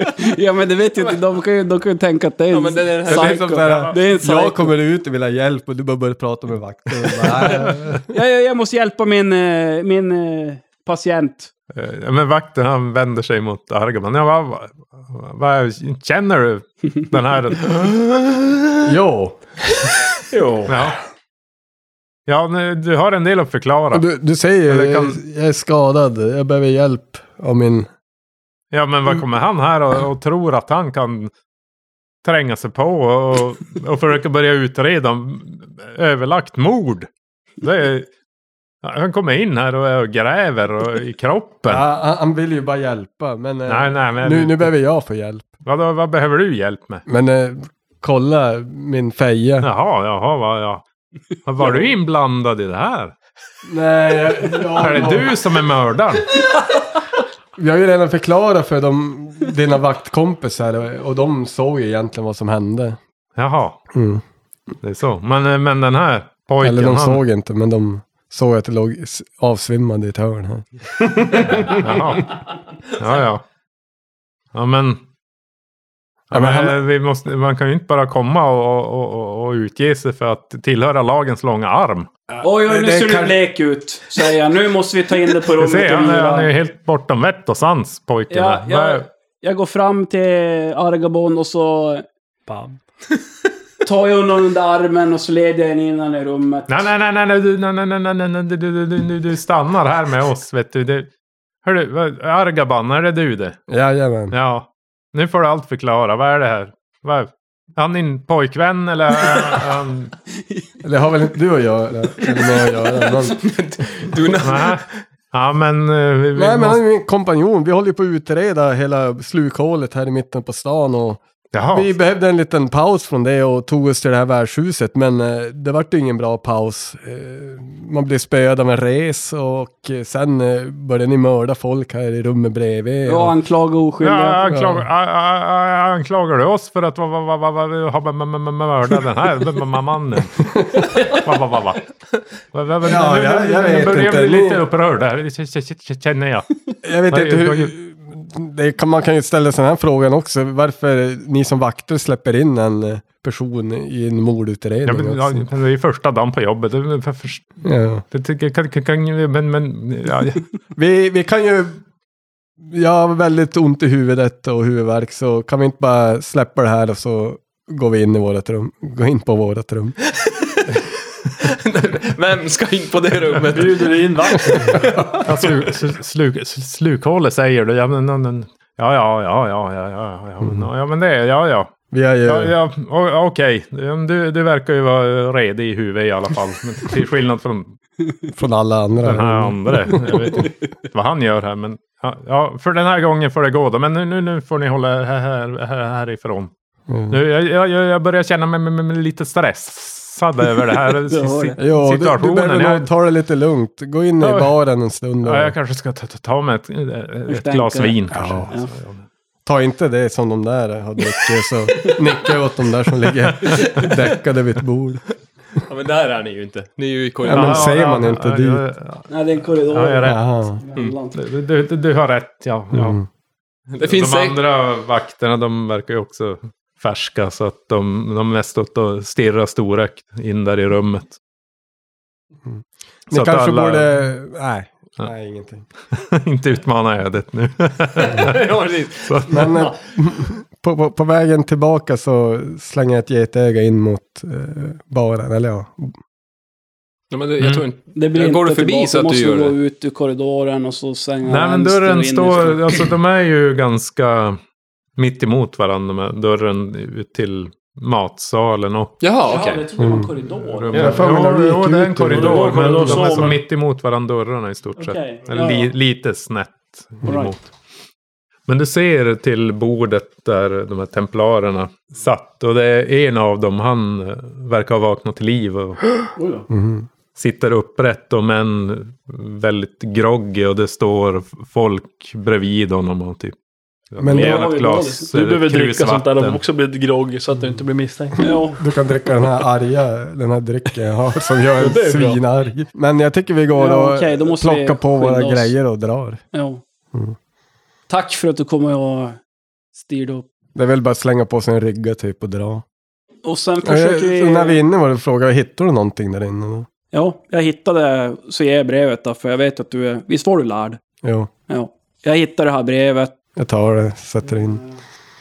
ja men det vet jag inte, de kan ju, de kan ju tänka att det är en Ja, men det är, psycho. liksom så här, Det är en jag psycho. kommer ut och vill ha hjälp och du bara börjar prata med vakten. Och bara, "Äh." "Nej." Ja, ja, jag måste hjälpa min, eh, min eh, patient. Eh, Men vakten han vänder sig mot Argaman. Ja, vad, vad, vad känner du den här? jo. jo. Ja. Ja, nu, du har en del att förklara. du, du säger Eller kan- jag, jag är skadad, jag behöver hjälp av min... Ja, men Mm. vad kommer han här och, och tror att han kan tränga sig på och, och försöka börja utreda om överlagt mord? Det är, han kommer in här och, och gräver och, i kroppen. Ja, han, han vill ju bara hjälpa, men, eh, Nej, nej, men- nu, nu behöver jag få hjälp. Vad, vad behöver du hjälp med? Men eh, kolla min feja. Jaha, jaha, vad, ja. Var du inblandad i det här? Nej, jag, jag, Är det du som är mördaren? Vi har ju redan förklarat för de, dina vaktkompisar och- och de såg ju egentligen vad som hände. Jaha, Mm. det är så. Men, eh, men den här pojken, Eller de han... såg inte, men de såg att det låg s- avsvimmande i ett hörn här. Jaha. Ja, ja. Ja, men... Ja, men eh, vi måste, man kan ju inte bara komma och, och, och, och utge sig för att tillhöra lagens långa arm. Oj, oj, nu det ser du kan- blek ut, säger jag. Nu måste vi ta in det på Du rummet ser, och han, är- han är ju vila. helt bortom vett och sans, pojken. Ja, här. jag, Vad- jag går fram till Argabon och så... Tar jag honom under armen och så leder jag henne in honom i rummet. Nej, nej, nej, nej, nej, du- nej, nej, nej, nej, nej, nej, du, du, du, du, du stannar här med oss, vet du. du hörru, vad- Argaban, är det du det? Jajamän. Ja, nu får du allt förklara. Vad är det här? Vad är, är han din pojkvän eller? är han... Det har väl inte du och jag eller, eller med att göra? Men, Nej. Ja, men... eh, Vi, vi nej, men han måste... är min kompanjon. Vi håller ju på att utreda hela slukhålet här i mitten på stan. Och Jaha. Vi behövde en liten paus från det och tog oss till det här värdshuset. Men eh, det vart ju ingen bra paus. Eh, man blev spöad av en res och eh, sen eh, började ni mörda folk här i rummet bredvid. Ja, anklaga oskyldiga. Ja, anklagar, a- a- a- anklagar du oss för att va, va, va, va, va, ha m- m- m- mördat den här m- m- mannen? Va, va, va, va. Va, va, va, Ja, nu- jag- nu- jag nu vet börjar jag inte. bli lite Ni- upprörd här, Det k- k- k- känner jag. Jag vet Nej, inte jag- hur... Det kan, man kan ju ställa sig den här frågan också. Varför ni som vakter släpper in en eh, person i en Ja, mordutredning? men, också. ja, men det är ju första dagen på jobbet. Det, det, Ja. det, tycker- kan, kan, kan, men, men, ja, ja. Vi, vi kan ju... Jag har väldigt ont i huvudet och huvudvärk så kan vi inte bara släppa det här och så går vi in i vårat rum. Gå in på vårat rum. Vem ska in på det rummet? Bjuder in vakten. Alltså, sl- sluk, sl- slukhålet säger du. Ja, men, ja, men, ja, ja, ja, ja, ja, ja, ja, men- ja, men det, ja, ja. Vi har ju... Ja, ja, o- Okej, Mm, du, du verkar ju vara eh, redig i huvudet i alla fall. Men till skillnad från Från alla andra. den här andra. Jag vet inte vad han gör här. Men, ja, ja, för den här gången får det gå då. Men nu, nu, nu får ni hålla er här, här, här, härifrån. Mm. Nu, jag, jag, jag börjar känna mig, mig, mig lite stressad över det här si- si- Ja, du, du situationen. behöver jag, nog ta det lite lugnt. Gå in i Ja. baren en stund. Och... ja, jag kanske ska ta, ta, ta med ett, eh, ett Ursäkta, glas Anka. vin. Ja. Kanske. Ja. Ta inte det som de där har druckit. Så nicka åt de där som ligger däckade vid ett bord. Ja, men där är ni ju inte. Ni är ju i Ja, korridoren. men ser man inte dit? Nej, det är en korridor. Ja, jag är rätt. Jaha. Mm. Du, du, du- du har rätt, ja. Mm. ja. Det finns de säkert- andra vakterna, de verkar ju också färska. Så att de, de mest åt och stirrar storökt in där i rummet. Ni Så att Mm. kanske alla- borde... Nej. Ja. Nej, ingenting. Inte utmana ödet nu. Ja, precis. Så att- Men eh, på, på, på vägen tillbaka så slänger jag ett getöga in mot eh, baren. Eller ja, Ja, men det, jag Mm. tror inte... Det blir går inte du förbi tillbaka, så att måste du gör gå det? ut ur korridoren och så svänga Nej men vänster och dörren in i skogen. står, alltså de är ju ganska mitt emot varandra. Med dörren ut till matsalen och... Jaha, Ja, okej. det trodde jag var en Mm. korridor. rummet. för mig när Jo, du jo, gick det är ut en ur- korridor. korridor, Men de så, är så men- mitt emot varandra dörrarna i stort sett. Okej, Eller li, ja, ja. lite snett All right. emot. Men du ser till bordet där de här templarerna satt. Och det är en av dem, han eh, verkar ha vaknat till liv. Och Oh, Oj då. Mhm. sitter upprätt och men väldigt groggy. Och det står folk bredvid honom och typ. Men med det ett var ju glas, Du eh, behöver dricka sånt där och krusvatten. också bli groggy så att du inte blir misstänkt. Ja. Du kan dricka den här arga, den här drycken jag har som gör en Det är bra. svinarg. Men jag tycker vi går Ja, och okej, då måste vi plockar på våra skynda oss. grejer och drar. Ja. Mm. Tack för att du kommer och styrde upp. Det är väl bara att slänga på sig en rygga typ och dra. Och sen Eh, försöker så När vi är vi... inne var det fråga, hittar du någonting där inne? Då? Ja, jag hittade så jag brevet då, för jag vet att du är... Visst var du lärd? Jo, Ja. Jag hittade det här brevet. jag tar det, sätter in.